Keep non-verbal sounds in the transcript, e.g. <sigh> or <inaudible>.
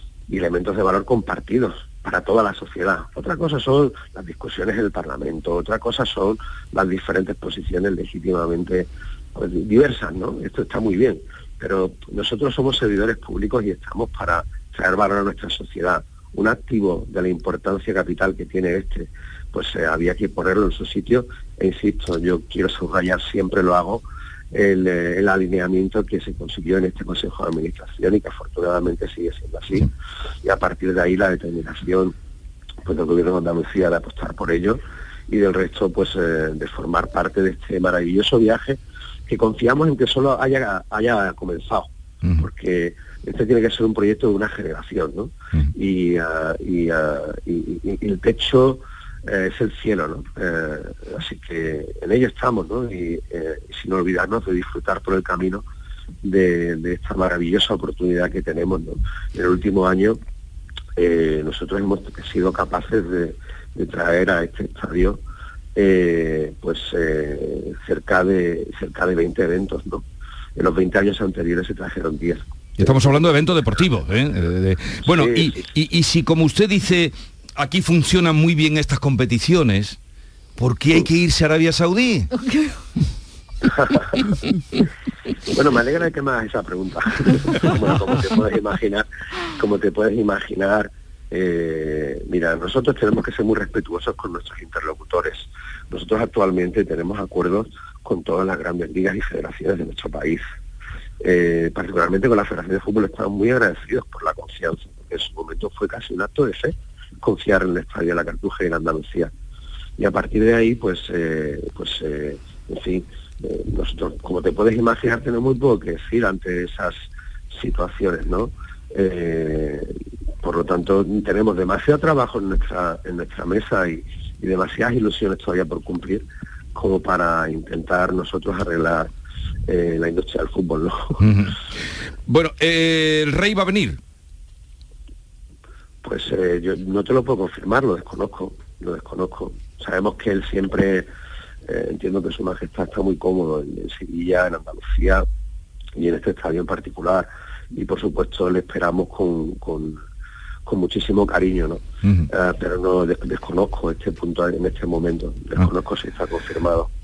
y elementos de valor compartidos para toda la sociedad. Otra cosa son las discusiones en el Parlamento, otra cosa son las diferentes posiciones legítimamente pues, diversas, ¿no? Esto está muy bien, pero nosotros somos servidores públicos y estamos para traer valor a nuestra sociedad. Un activo de la importancia capital que tiene este, pues eh, había que ponerlo en su sitio. E insisto, yo quiero subrayar, siempre lo hago, el, eh, alineamiento que se consiguió en este Consejo de Administración y que afortunadamente sigue siendo así. Y a partir de ahí la determinación pues, del Gobierno de Andalucía de apostar por ello y del resto pues eh, de formar parte de este maravilloso viaje que confiamos en que solo haya, haya comenzado, porque este tiene que ser un proyecto de una generación, ¿no? y, ah, ah, y, el techo eh, es el cielo, ¿no? Eh, así que en ello estamos, ¿no? Y, eh, sin olvidarnos de disfrutar por el camino de, esta maravillosa oportunidad que tenemos, ¿no? En el último año nosotros hemos sido capaces de, traer a este estadio pues cerca de cerca de 20 eventos, ¿no? En los 20 años anteriores se trajeron 10. Estamos hablando de eventos deportivos. ¿eh? bueno, y, si como usted dice, aquí funcionan muy bien estas competiciones, ¿por qué hay que irse a Arabia Saudí? <laughs> bueno, me alegra que me esa pregunta. <laughs> como te puedes imaginar, como te puedes imaginar, eh, mira, nosotros tenemos que ser muy respetuosos con nuestros interlocutores. Nosotros actualmente tenemos acuerdos con todas las grandes ligas y federaciones de nuestro país. Eh, particularmente con la Federación de Fútbol, estamos muy agradecidos por la confianza, porque en su momento fue casi un acto de fe confiar en el estadio de la Cartuja y en Andalucía. Y a partir de ahí, pues, eh, pues eh, en fin, nosotros, como te puedes imaginar, tenemos muy poco que decir ante esas situaciones, ¿no? por lo tanto, tenemos demasiado trabajo en nuestra, en nuestra mesa y demasiadas ilusiones todavía por cumplir como para intentar nosotros arreglar eh, la industria del fútbol. ¿no? Bueno, eh, ¿el rey va a venir? Pues eh, yo no te lo puedo confirmar, lo desconozco, lo desconozco. Sabemos que él siempre, entiendo que su majestad está muy cómodo en, Sevilla, en Andalucía y en este estadio en particular. Y por supuesto le esperamos con, con, muchísimo cariño, ¿no? pero no desconozco este punto en este momento, desconozco si está confirmado.